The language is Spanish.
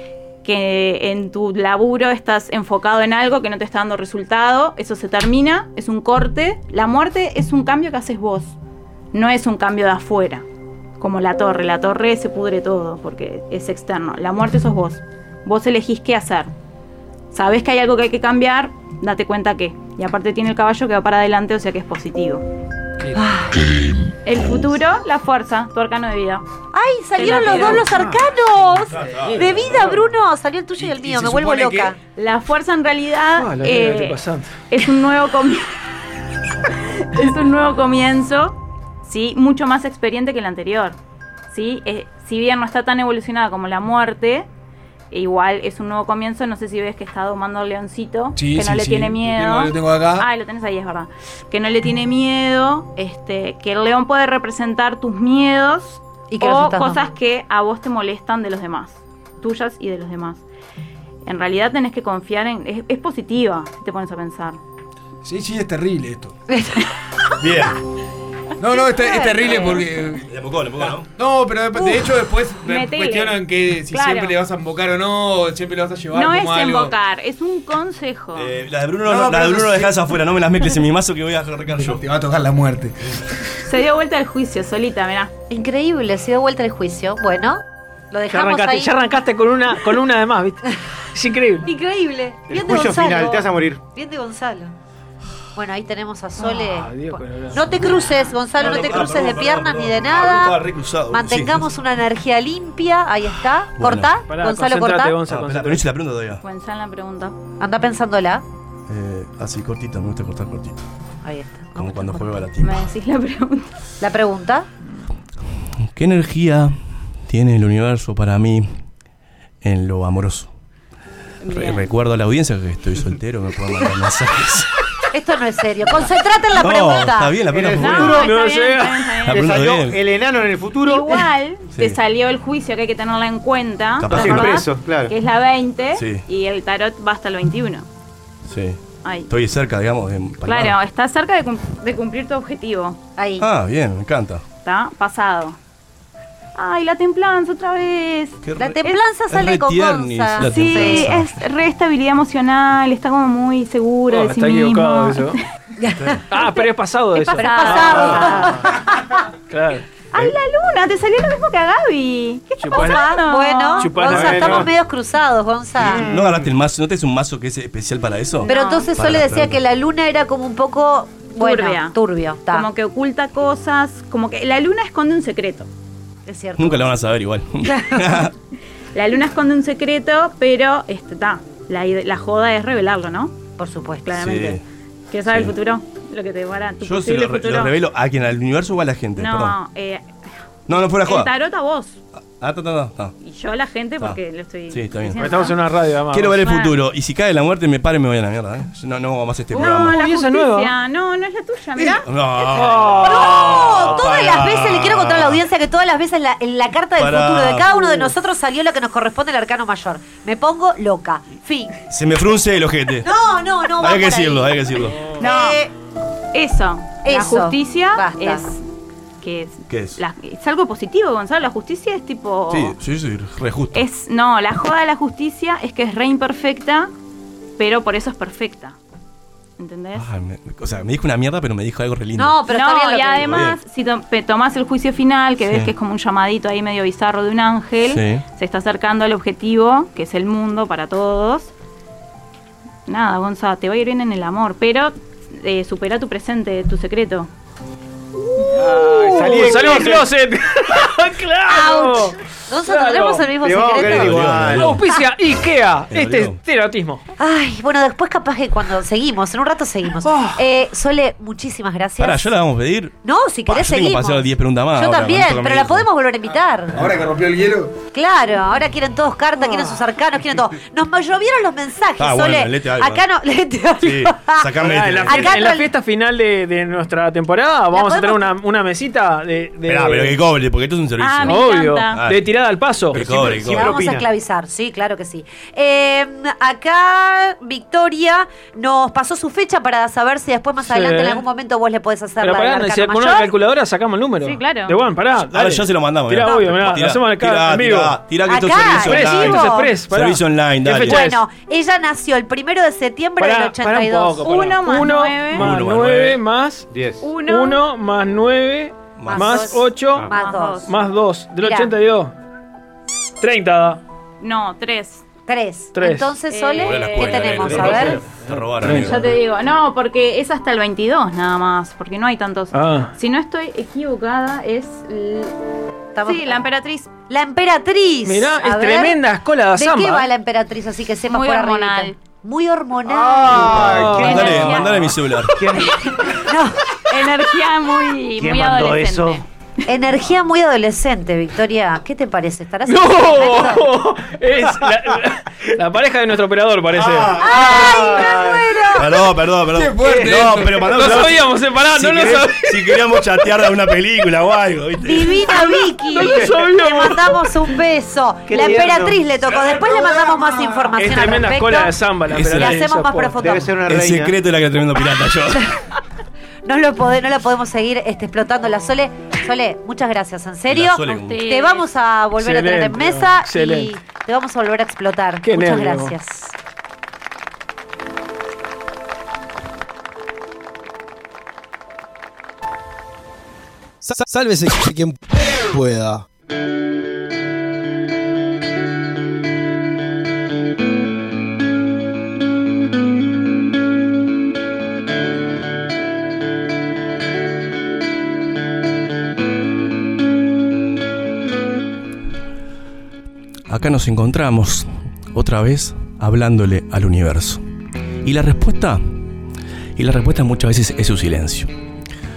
que en tu laburo estás enfocado en algo que no te está dando resultado, eso se termina, es un corte. La muerte es un cambio que haces vos, no es un cambio de afuera, como la torre. La torre se pudre todo porque es externo. La muerte sos vos, vos elegís qué hacer. Sabes que hay algo que hay que cambiar, date cuenta que. Y aparte tiene el caballo que va para adelante, o sea que es positivo. Ah. El futuro, la fuerza, tu arcano de vida. ¡Ay, salieron Te la los dos tiro. los arcanos! De vida, Bruno, salió el tuyo y el mío, me vuelvo loca. La fuerza en realidad Ah, la eh, mierda, qué es un nuevo comienzo. es un nuevo comienzo, sí, mucho más experiente que el anterior. ¿sí? Eh, si bien no está tan evolucionada como la muerte, igual es un nuevo comienzo. No sé si ves que está domando al leoncito, Sí, que no sí, le sí. tiene Lo miedo. tengo- lo tengo acá. Ah, lo tenés ahí, es verdad. Que no le tiene miedo, este, que el león puede representar tus miedos Y que los o estás dando. cosas que a vos te molestan de los demás, tuyas y de los demás. En realidad tenés que confiar en. Es, es positiva, si te pones a pensar. Sí, sí, es terrible esto. Bien. No, no, es, te- es terrible porque. Le empujó, le empujó, ¿no? No, pero de, de hecho después me metele. cuestionan que si Claro. siempre le vas a embocar o no, siempre lo vas a llevar no es como algo. invocar, es un consejo. Eh, la de Bruno, no, No, la pero de Bruno no la sé. dejás afuera, no me las mezcles en mi mazo que voy a arrancar yo. Te va a tocar la muerte. Se dio vuelta el juicio solita, mirá. Increíble, se dio vuelta el juicio. Bueno, lo Ya dejamos arrancaste, ahí. ya arrancaste con una, con una de más, ¿viste? Es increíble. Increíble. Bien de Juicio Gonzalo. final, te vas a morir. Bien de Gonzalo. Bueno, ahí tenemos a Sole. Ah, Dios, No te cruces, Gonzalo, No, no te no, no, cruces de perdón, piernas ni de Ah, estaba nada. re cruzado. Mantengamos una energía limpia, ahí está. Bueno. Cortá, Gonzalo, cortá. Ah, espera, pero no hice la pregunta todavía. Gonzalo la pregunta. Anda pensándola. Eh, así cortita, me gusta cortar cortito. Ahí está. Como cuando juega la Me tienda. decís la pregunta. La pregunta. ¿Qué energía tiene el universo para mí en lo amoroso? Re- recuerdo a la audiencia que estoy soltero, me pueden mandar mensajes. Esto no es serio. Concentrate en la No, pregunta. está bien, la pregunta En el fue futuro buena. no está bien, llega. está bien, está bien. Te La pregunta salió bien. el enano en el futuro. Igual Sí. te salió el juicio que hay que tenerla en cuenta. Capaz ¿te que acordás? preso, claro. Que es la 20 Sí. y el tarot va hasta el 21. Sí. Ay. Estoy cerca, digamos, de palmar. Claro, estás cerca de, cum- de cumplir tu objetivo. Ahí. Ah, bien, me encanta. Está pasado. Ay, la templanza otra vez. Qué La re- templanza es sale re con tiernis, Gonza. la sí, templanza. es re estabilidad emocional, está como muy segura Oh, de sí está equivocado mismo. eso. ah, pero es pasado Es eso. pasado. Ah. Ah, Claro. eh. Ay, la luna, te salió lo mismo que a Gaby. ¿Qué está Chupala. pasando? Bueno, Chupala. eh, Gonza, Bueno. estamos medios cruzados, Gonza. ¿No agarraste el mazo? ¿No tenés un mazo que es especial para eso? Pero entonces Para Sole la decía pregunta. que la luna era como un poco bueno, Turbia. turbio. está. Como que oculta cosas, como que la luna esconde un secreto. Es cierto. Nunca lo van a saber igual. La luna esconde un secreto, pero este, ta, la, ide- la joda es revelarlo, ¿no? Por supuesto. Claramente. Sí. ¿Quieres saber Sí. el futuro? Lo que te depara tu Yo se posible lo, re- futuro. lo revelo a quien, al universo o a la gente. Perdón. no, eh, No, no fuera el joda. tarot a vos. Ah, ta, ta, ta, ta. Y yo a la gente porque Ah. lo estoy. Sí, está bien. diciendo, ¿no? una radio, además. Quiero ver el Bueno. futuro. Y si cae la muerte, me paro y me voy a la mierda. ¿eh? Yo No, no hago más este No, programa. ¡Oh, la Uy, esa justicia. es nueva. No, no es la tuya, mirá. No. Ah, No, Oh, todas las veces, le quiero contar a la audiencia que todas las veces la- en la carta del Pará. futuro de cada uno de nosotros salió lo que nos corresponde el arcano mayor. Me pongo loca. Fin. Se me frunce el ojete. No, no, no. va hay que por ahí. decirlo, hay que decirlo. No. eso. La eso. justicia es. Que es, ¿Qué es? la- es algo positivo, Gonzalo. La justicia es tipo. Sí, sí, sí, re justo. Es, no, la joda de la justicia es que es re imperfecta, pero por eso es perfecta. ¿Entendés? Ah, me- o sea, me dijo una mierda, pero me dijo algo re lindo. No, pero está bien lo y que dijo. además, si to- pe- tomás el juicio final, que Sí. ves que es como un llamadito ahí medio bizarro de un ángel, Sí. se está acercando al objetivo, que es el mundo para todos. Nada, Gonza, te va a ir bien en el amor, pero eh, supera tu presente, tu secreto. salí del salí Uh, del closet. ¡Claro! Nosotros tenemos el mismo secreto. Auspicia IKEA. Este es teratismo. Ay, bueno, después capaz que cuando seguimos, en un rato seguimos. Eh, Sole, muchísimas gracias. Para, Oh. yo la vamos a pedir. No, si Pa, querés yo tengo para pues seguimos. hacer 10 preguntas más. Yo ahora, también, con esto que me pero la dijo. podemos volver a invitar. Ahora que rompió el hielo. Claro, ahora quieren todos cartas, quieren Oh. sus arcanos, quieren todo. Nos ma- llovieron los mensajes, Ah, bueno, Sole. leete algo, Acá eh. no, leete algo. sacame este. Pará, de- en la, Acá fiesta, en la no- fiesta final de, de nuestra temporada vamos a tener una, una mesita de. de Esperá, pero que cobre, porque esto es un servicio. Ah, me Obvio. encanta. De tirada al paso. Que cobre, que La cobre. vamos a esclavizar, sí, claro que sí. Eh, acá Victoria nos pasó su fecha para saber si después más Sí. adelante en algún momento vos le podés hacer Pero la pará, del no, si arcano con una mayor. calculadora sacamos el número. Sí, claro. De Juan, pará. Ahora ya se lo mandamos. Tirá, mirá. obvio, mirá, Tirá, lo hacemos acá, tirá, amigo. Tirá, tirá que esto es Acá, servicio Express, online. esto es express, pará. Servicio online, ¿Qué dale. fecha es? Bueno, ella nació el primero de septiembre del Pará, pará un 82. poco, pará. Uno más Uno más nueve. 9 más Diez. 1, más 9 Más más dos. Ah. 8 Más dos. más 2 del Mirá. 82. 30 da. No, tres. Eh, Tres. Tres. Entonces, Sole, este Ahora las ¿qué cuentas, tenemos? eh, A ver. Te robaron, amigo. Ya te digo, no, porque es hasta el 22 nada más, porque no hay tantos. Ah. Si no estoy equivocada, es. l- Sí, la emperatriz. Ah, La emperatriz. Mirá, A es ver. tremenda escuela de ¿eh? ¿De qué samba. va la emperatriz? Así que sepas Muy por hormonal. arribita. Muy hormonal. Mandale, mandale mi celular. Energía muy, muy adolescente. Energía muy adolescente, Victoria. ¿Qué te parece? ¿Estarás en ese momento? ¡No! es la, la- la pareja de nuestro operador, parece. Ah, Perdón, perdón, perdón. Qué fuerte No, eso. pero para Lo sabíamos, eh, pará, no lo sabía. Si queríamos chatear de una película o algo, ¿viste? Divina Vicky. no lo sabíamos. Te mandamos un beso. Qué la tierno. emperatriz le tocó. Después le mandamos más Es información al tremenda respecto. escuela de samba la Es y la- emperatriz. hacemos más Por- profundo. El secreto era que era tremendo pirata yo. No lo, pode- no la podemos seguir este, explotando la Sole. Sole, muchas gracias, en serio. La Sole como- Te vamos a volver a tener en Excelente, mesa y excelente. te vamos a volver a explotar. Qué muchas nervio. gracias. Sa- Sálvese quien pueda. Acá nos encontramos otra vez hablándole al universo. Y la respuesta, y la respuesta muchas veces es su silencio.